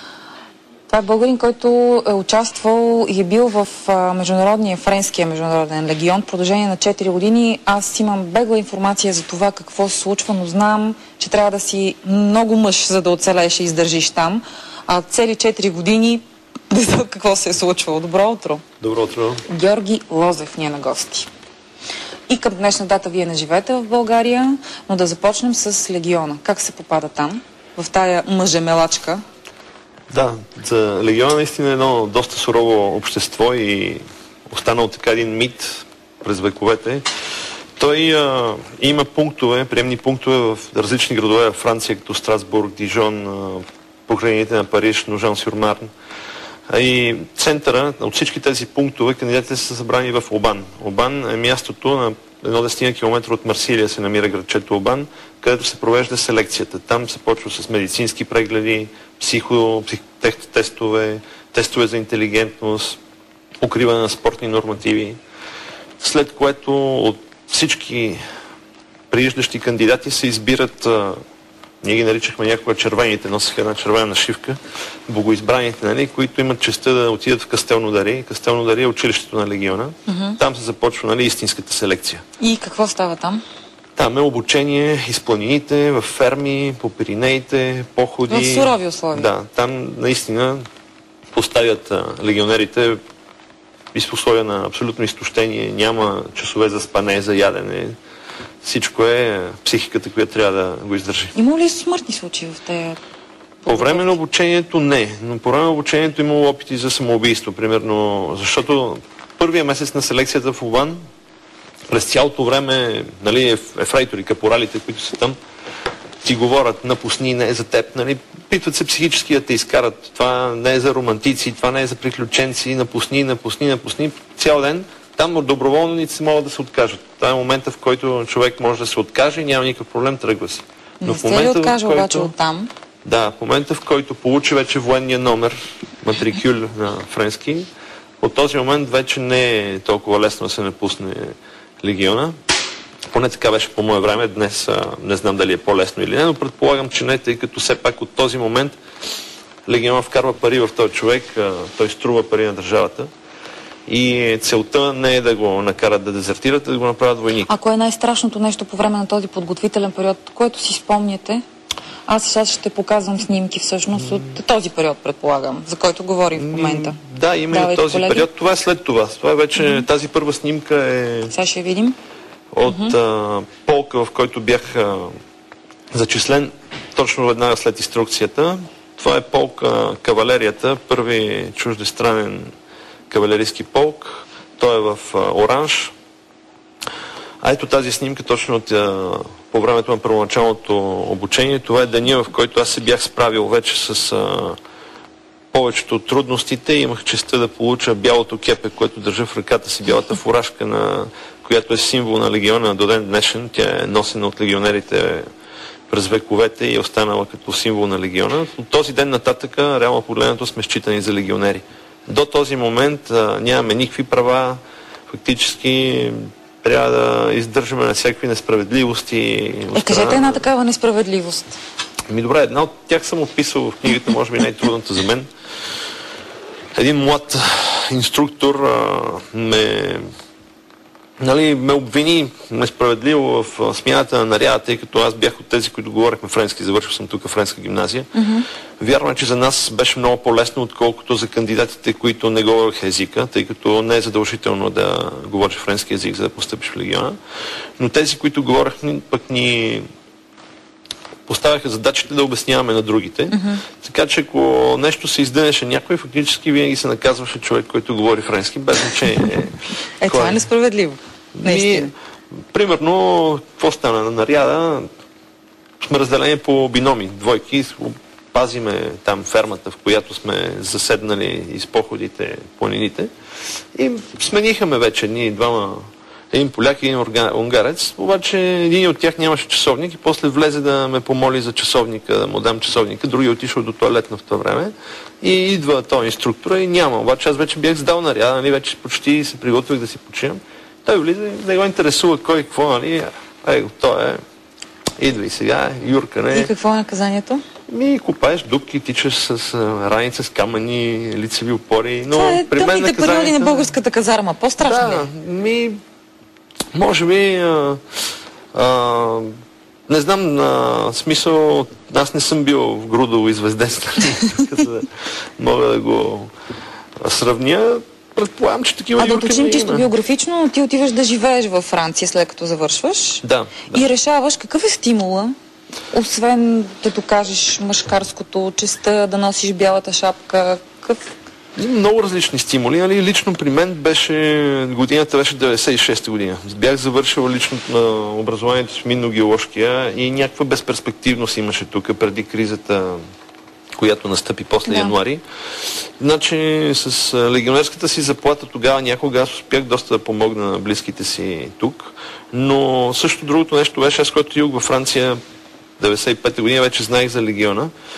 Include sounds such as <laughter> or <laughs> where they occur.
Това е българин, който е участвал и е бил в международния, френския международен легион в продължение на 4 години. Аз имам бегла информация за това какво се случва, но знам, че трябва да си много мъж, за да оцелееш и издържиш там. А цели 4 години <laughs> не знам какво се е случвало. Добро утро. Добро утро. Георги Лозев ни е на гости. И към днешна дата вие не живеете в България, но да започнем с Легиона. Как се попада там? В тая мъжемелачка? Да, за Легиона наистина е едно доста сурово общество и останал така един мит през вековете. Той а, има пунктове, приемни пунктове в различни градове в Франция, като Страсбург, Дижон, а, покрайните на Париж, Ножан Сюрмарн. А и центъра от всички тези пунктове кандидатите са събрани в Обан. Обан е мястото на едно десетина километра от Марсилия се намира градчето Обан, където се провежда селекцията. Там се почва с медицински прегледи, психо, псих, тестове, тестове за интелигентност, укриване на спортни нормативи, след което от всички прииждащи кандидати се избират ние ги наричахме някога червените, носиха една червена нашивка, богоизбраните, нали, които имат честа да отидат в Кастелно Дари. Кастелно Дари е училището на легиона. Uh-huh. Там се започва нали, истинската селекция. И какво става там? Там е обучение из планините, в ферми, по пиринеите, походи. В сурови условия. Да, там наистина поставят а, легионерите в условия на абсолютно изтощение, няма часове за спане, за ядене всичко е психиката, която трябва да го издържи. Има ли смъртни случаи в тези по време на обучението не, но по време на обучението имало опити за самоубийство, примерно, защото първия месец на селекцията в Ован, през цялото време, нали, ефрейтори, капоралите, които са там, ти говорят, напусни, не е за теб, нали, питват се психически да те изкарат. Това не е за романтици, това не е за приключенци, напусни, напусни, напусни, цял ден там доброволници могат да се откажат. Това е момента, в който човек може да се откаже и няма никакъв проблем, тръгва си. Но не в момента, се ли откаже който... обаче от там? Да, в момента, в който получи вече военния номер, матрикюл на френски, от този момент вече не е толкова лесно да се напусне легиона. Поне така беше по мое време. Днес а, не знам дали е по-лесно или не, но предполагам, че не, тъй като все пак от този момент легиона вкарва пари в този човек, а, той струва пари на държавата. И целта не е да го накарат да дезертират, а да го направят войник. Ако е най-страшното нещо по време на този подготвителен период, което си спомняте? Аз сега ще показвам снимки всъщност от този период, предполагам, за който говорим в момента. Да, има и от този колеги. период. Това е след това. Това е вече, mm-hmm. тази първа снимка е... Сега ще видим. От mm-hmm. а, полка, в който бях а, зачислен точно веднага след инструкцията. Това е полка кавалерията, първи чуждестранен кавалерийски полк. Той е в оранж. А ето тази снимка точно от, по времето на първоначалното обучение. Това е деня, в който аз се бях справил вече с а, повечето от трудностите имах честа да получа бялото кепе, което държа в ръката си, бялата фуражка, на, която е символ на легиона до ден днешен. Тя е носена от легионерите през вековете и е останала като символ на легиона. От този ден нататък, реално погледнато, сме считани за легионери. До този момент а, нямаме никакви права, фактически трябва да издържаме на всякакви несправедливости. Е, кажете една такава несправедливост. Ми добре, една от тях съм описал в книгата, може би най-трудната за мен. Един млад инструктор а, ме нали, ме обвини несправедливо в смяната на наряда, тъй като аз бях от тези, които говорихме френски, завършил съм тук френска гимназия. Mm-hmm. Вярно е, че за нас беше много по-лесно, отколкото за кандидатите, които не говориха езика, тъй като не е задължително да говориш френски език, за да постъпиш в легиона. Но тези, които говорихме, пък ни поставяха задачите да обясняваме на другите. Mm-hmm. Така че ако нещо се издънеше някой, фактически винаги се наказваше човек, който говори френски, без значение. <laughs> е, това е несправедливо. Наистина. примерно, какво стана на наряда? Сме разделени по биноми, двойки, пазиме там фермата, в която сме заседнали из походите, планините. И сменихаме вече ние двама един поляк и един унгарец, обаче един от тях нямаше часовник и после влезе да ме помоли за часовника, да му дам часовника, другия отишъл до туалетна в това време и идва този инструктора и няма. Обаче аз вече бях сдал наряда, нали, вече почти се приготвих да си почивам. Той влиза и не го интересува кой какво, нали. Его, то е. Идва и сега, юркане. И какво е наказанието? Ми купаеш дупки, тичаш с а, раница, с камъни, лицеви опори. Но Това е при мен тъмните периоди на българската казарма. По-страшно ли? Да, е? ми, може би, а, а, не знам, на смисъл, аз не съм бил в Грудово за <laughs> да мога да го сравня. Предполагам, че такива А да уточним чисто биографично, ти отиваш да живееш във Франция след като завършваш. Да, да. И решаваш какъв е стимула, освен да докажеш мъжкарското, честа, да носиш бялата шапка. Какъв... Много различни стимули. Нали? Лично при мен беше, годината беше 96-та година. Бях завършил лично на образованието с минно-геоложкия и някаква безперспективност имаше тук преди кризата, която настъпи после Да. януари. Значи с легионерската си заплата тогава някога аз успях доста да помогна на близките си тук. Но също другото нещо беше, аз когато отидох във Франция 95-та година, вече знаех за легиона.